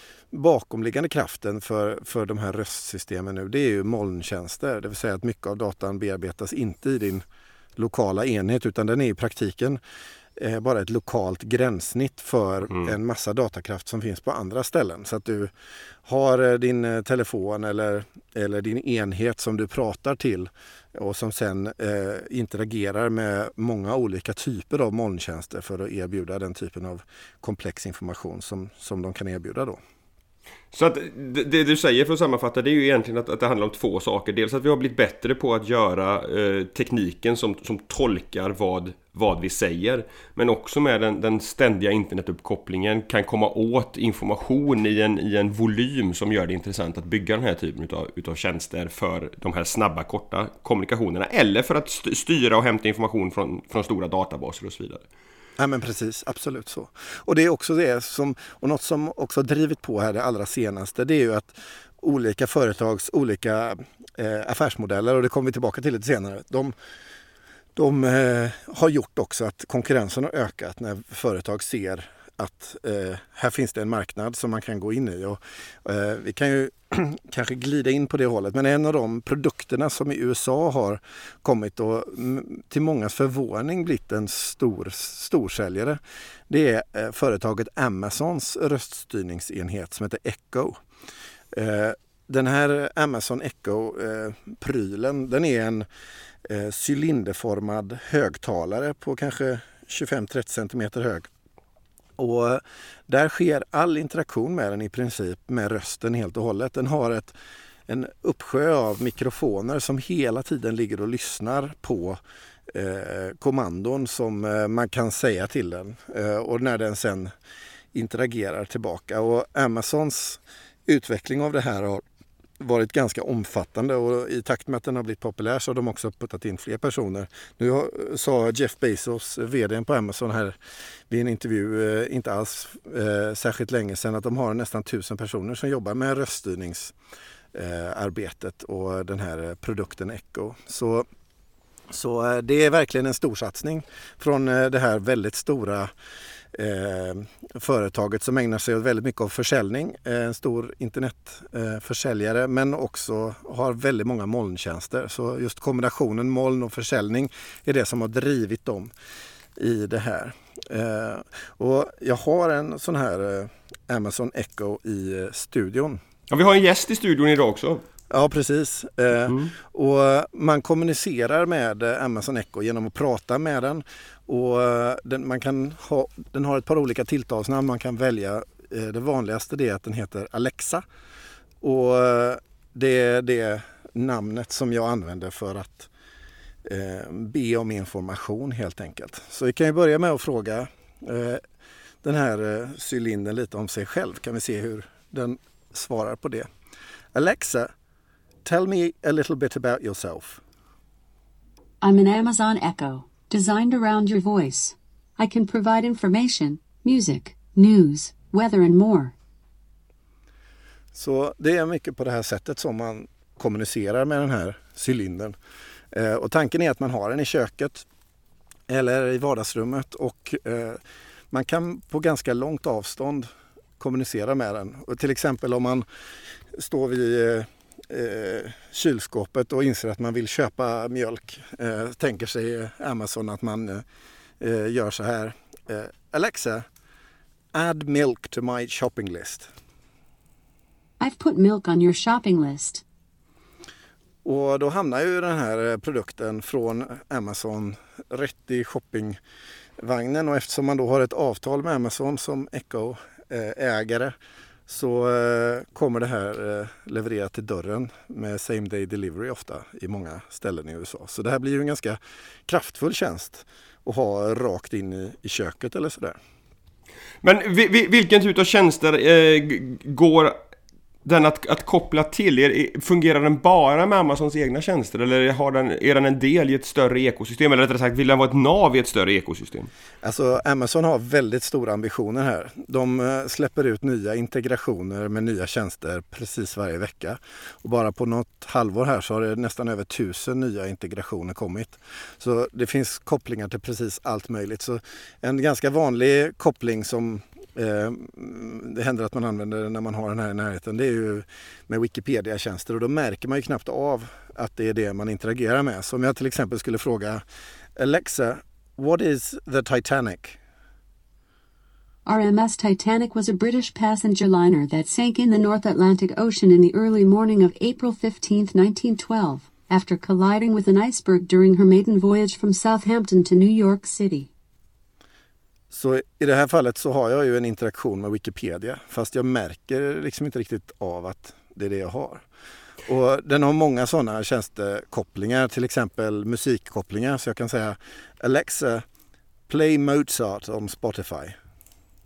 bakomliggande kraften för, för de här röstsystemen nu det är ju molntjänster. Det vill säga att mycket av datan bearbetas inte i din lokala enhet utan den är i praktiken eh, bara ett lokalt gränssnitt för mm. en massa datakraft som finns på andra ställen. Så att du har eh, din eh, telefon eller, eller din enhet som du pratar till och som sen eh, interagerar med många olika typer av molntjänster för att erbjuda den typen av komplex information som, som de kan erbjuda då. Så att det, du säger för att sammanfatta det är ju egentligen att, att, det handlar om två saker. Dels att vi har blivit bättre på att göra eh, tekniken som, som tolkar vad, vad vi säger. Men också med den, den, ständiga internetuppkopplingen kan komma åt information i en, i en volym som gör det intressant att bygga den här typen utav, utav tjänster för de här snabba korta kommunikationerna. Eller för att styra och hämta information från, från stora databaser och så vidare. Ja, men precis, absolut så. Och det är också det som, och något som också drivit på här det allra senaste, det är ju att olika företags olika eh, affärsmodeller, och det kommer vi tillbaka till lite senare, de, de eh, har gjort också att konkurrensen har ökat när företag ser att eh, här finns det en marknad som man kan gå in i. Och, eh, vi kan ju kanske glida in på det hållet, men en av de produkterna som i USA har kommit och mm, till mångas förvåning blivit en stor storsäljare. Det är eh, företaget Amazons röststyrningsenhet som heter Echo. Eh, den här Amazon Echo-prylen, eh, den är en eh, cylinderformad högtalare på kanske 25-30 cm hög. Och där sker all interaktion med den i princip med rösten helt och hållet. Den har ett, en uppsjö av mikrofoner som hela tiden ligger och lyssnar på eh, kommandon som eh, man kan säga till den eh, och när den sen interagerar tillbaka. Och Amazons utveckling av det här har varit ganska omfattande och i takt med att den har blivit populär så har de också puttat in fler personer. Nu har, sa Jeff Bezos, VD på Amazon här vid en intervju, eh, inte alls eh, särskilt länge sedan, att de har nästan tusen personer som jobbar med röststyrningsarbetet eh, och den här produkten Echo. Så, så eh, det är verkligen en stor satsning från eh, det här väldigt stora eh, företaget som ägnar sig åt väldigt mycket av försäljning. Eh, en stor internetförsäljare eh, men också har väldigt många molntjänster. Så just kombinationen moln och försäljning är det som har drivit dem i det här. Eh, och jag har en sån här eh, Amazon Echo i eh, studion. Ja, vi har en gäst i studion idag också. Ja, precis. Mm. Och man kommunicerar med Amazon Echo genom att prata med den och eh, den, man kan ha, den har ett par olika tilltalsnamn man kan välja. Eh, det vanligaste är att den heter Alexa. Och eh, det är det namnet som jag använder för att eh, be om information helt enkelt. Så vi kan ju börja med att fråga eh, den här eh, cylindern lite om sig själv. Kan vi se hur den svarar på det. Alexa, tell me a little bit about yourself. I'm an Amazon Echo. designed around your voice. I can provide information, music, news, weather and more. Så det är mycket på det här sättet som man kommunicerar med den här cylindern. Eh, och tanken är att man har den i köket eller i vardagsrummet och eh, man kan på ganska långt avstånd kommunicera med den. Och till exempel om man står vid eh, eh, kylskåpet och inser att man vill köpa mjölk. Eh, tänker sig Amazon att man eh, gör så här. Eh, Alexa, add milk to my shopping list. I've put milk on your shopping list. Och då hamnar ju den här produkten från Amazon rätt i shoppingvagnen och eftersom man då har ett avtal med Amazon som Echo-ägare så eh, kommer det här eh, levererat till dörren med same day delivery ofta i många ställen i USA. Så det här blir ju en ganska kraftfull tjänst att ha rakt in i, i köket eller sådär. Men vilken typ av tjänster eh, går den att, att koppla till, är, fungerar den bara med Amazons egna tjänster eller har den, är den en del i ett större ekosystem? Eller rättare sagt, vill den vara ett nav i ett större ekosystem? Alltså Amazon har väldigt stora ambitioner här. De eh, släpper ut nya integrationer med nya tjänster precis varje vecka. Och bara på något halvår här så har det nästan över tusen nya integrationer kommit. Så det finns kopplingar till precis allt möjligt. Så en ganska vanlig koppling som Eh, det händer att man använder när man har den här i närheten. Det är ju med Wikipedia-tjänster och då märker man ju knappt av att det är det man interagerar med. Så om jag till exempel skulle fråga Alexa, what is the Titanic? RMS Titanic was a British passenger liner that sank in the North Atlantic Ocean in the early morning of April 15, 1912, after colliding with an iceberg during her maiden voyage from Southampton to New York City. Så i det här fallet så har jag ju en interaktion med Wikipedia fast jag märker liksom inte riktigt av att det är det jag har. Och den har många sådana tjänstekopplingar, till exempel musikkopplingar. Så jag kan säga Alexa, play Mozart on Spotify.